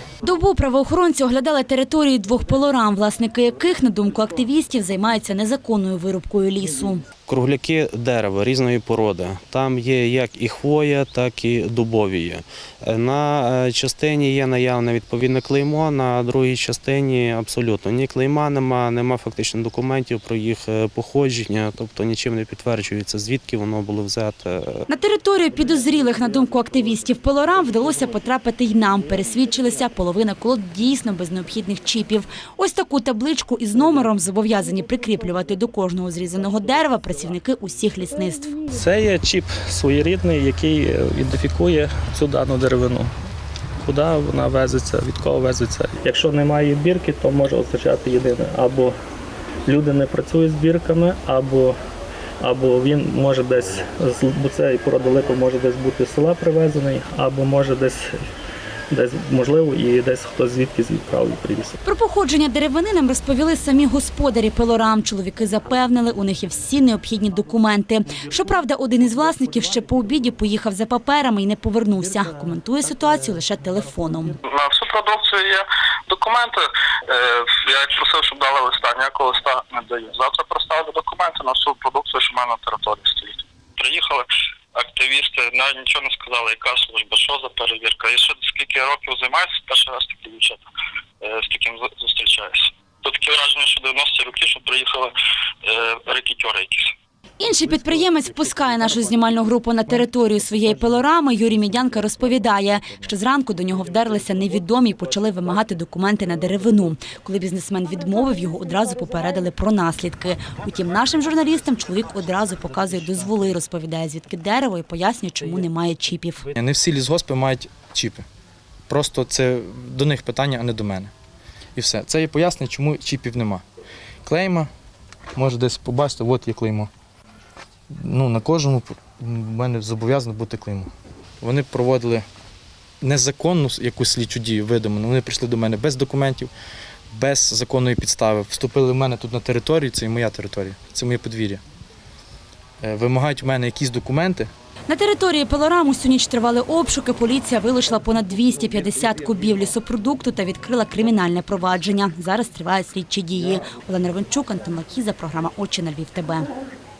Добу правоохоронці оглядали території двох пилорам, власники яких, на думку активістів, займаються незаконною вирубкою лісу. Кругляки дерева різної породи. Там є як і хвоя, так і дубові. На е, частині є наявне відповідне клеймо, на другій частині абсолютно ні клейма нема, нема фактично документів про їх е, походження, тобто нічим не підтверджується, звідки воно було взяте. На територію підозрілих, на думку активістів пилорам, вдалося потрапити й нам. Пересвідчилися, половина колод дійсно без необхідних чіпів. Ось таку табличку із номером зобов'язані прикріплювати до кожного зрізаного дерева працівники усіх лісництв. Це є чіп своєрідний, який ідентифікує цю дану деревину. Куди вона везеться, від кого везеться. Якщо немає бірки, то може означати єдине. Або люди не працюють з бірками, або, або він може десь, з- цей порода може десь бути з села привезений, або може десь, десь можливо, і десь хтось звідки відправив привіз. Про походження деревини нам розповіли самі господарі пилорам. Чоловіки запевнили, у них є всі необхідні документи. Щоправда, один із власників ще по обіді поїхав за паперами і не повернувся. Коментує ситуацію лише телефоном. На всю продукцію є документи. Е, Я як просив, щоб дали листа, ніякого листа не даю. Завтра проставлю документи на всю продукцію, що в мене на території стоїть. Приїхали активісти, навіть нічого не сказали, яка служба, що за перевірка. І ще скільки років займаюся, перший раз такі дівчата, е, з таким зустрічаюся. Тут таке враження, що 90-ті роки, що приїхали е, рекетьори якісь. Інший підприємець впускає нашу знімальну групу на територію своєї пилорами. Юрій Мідянка розповідає, що зранку до нього вдерлися невідомі і почали вимагати документи на деревину. Коли бізнесмен відмовив, його одразу попередили про наслідки. Утім, нашим журналістам чоловік одразу показує дозволи, розповідає звідки дерево і пояснює, чому немає чіпів. Не всі лісгоспи мають чіпи. Просто це до них питання, а не до мене. І все. Це є пояснення, чому чіпів нема. Клейма, може десь побачити, от є клеймо. Ну, на кожному в мене зобов'язано бути клеймо. Вони проводили незаконну якусь слідчу дію видуману. Вони прийшли до мене без документів, без законної підстави. Вступили в мене тут на територію, це і моя територія, це моє подвір'я. Е, Вимагають в мене якісь документи, На території пилорам усю ніч тривали обшуки. Поліція вилучила понад 250 кубів лісопродукту та відкрила кримінальне провадження. Зараз тривають слідчі дії. Олена Ровенчук, Антон Макіза, програма «Очі на Львів ТБ».